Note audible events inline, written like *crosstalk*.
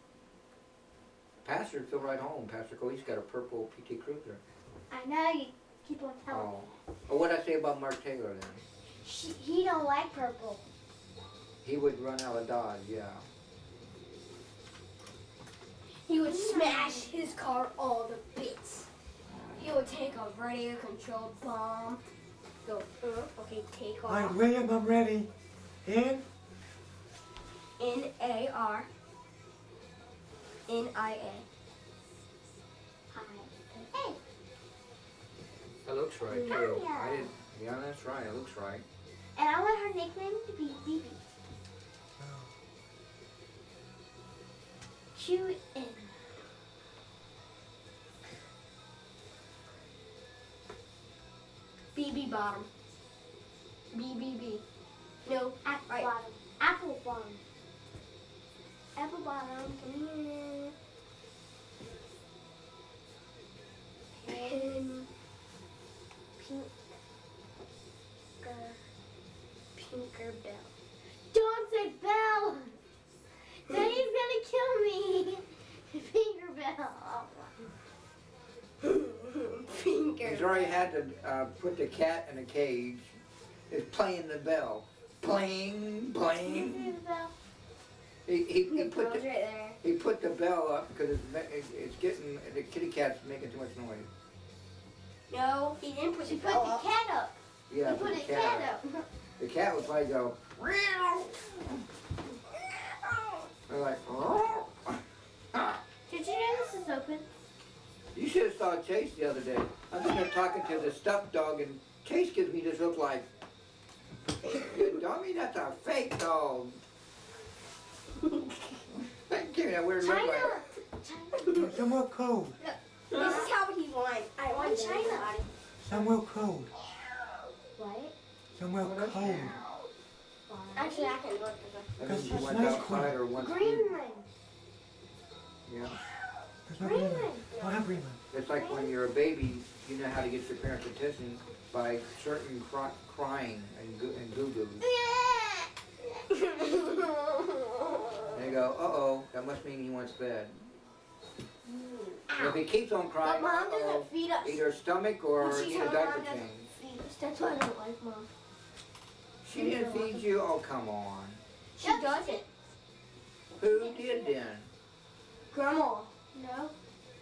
Pastor feel right home. Pastor Cody's got a purple PT Cruiser. I know you keep on telling Oh. me. Oh, what'd I say about Mark Taylor then? She, he don't like purple. He would run out of Dodge, yeah. He would smash his car all to bits. He would take a radio controlled bomb. Go, uh, okay, take All right, off. William, I'm ready. In? N A R N I A. Hi. Hey, That looks right too. I didn't. Yeah, that's right. It looks right. And I want her nickname to be. Chew in. BB bottom. BBB. No, Apple Right. bottom. Apple bottom. Apple bottom. Come here. Pinker bell. Don't say Belle. Then he's gonna kill me. Finger Bell. pinker. He's already had to uh, put the cat in a cage. It's playing the bell. Pling, pling. Finger Bell. He, he, he put the, right there. he put the bell up because it's, it's, it's getting the kitty cat's making too much noise. No, he didn't put She the put bell the up. cat up. Yeah, He put the the cat up. up. *laughs* The cat would probably go. They're like, "Oh." Did you know this is open? You should have saw Chase the other day. I'm sitting there talking to the stuffed dog, and Chase gives me this look like, "You dummy, that's a fake dog." *laughs* Give me that weird look China. like. China. Somewhere cold. This is how he won. I won Want China. Somewhere cold. What? Somewhere cold. Actually, I can look at That Because you it's went nice outside or once. Greenland. Yeah. There's no Greenland. Greenland. I don't have Greenland. It's like when you're a baby, you know how to get your parents' attention by certain cry, crying and goo and goo goos. *laughs* They go, uh oh, that must mean he wants bed. And if he keeps on crying, uh mom oh, doesn't feed us. either stomach or Well, she's need a diaper mom doesn't change. feed us. That's why I don't like mom. She didn't feed you? Oh, come on. She doesn't. Who did then? Grandma. No.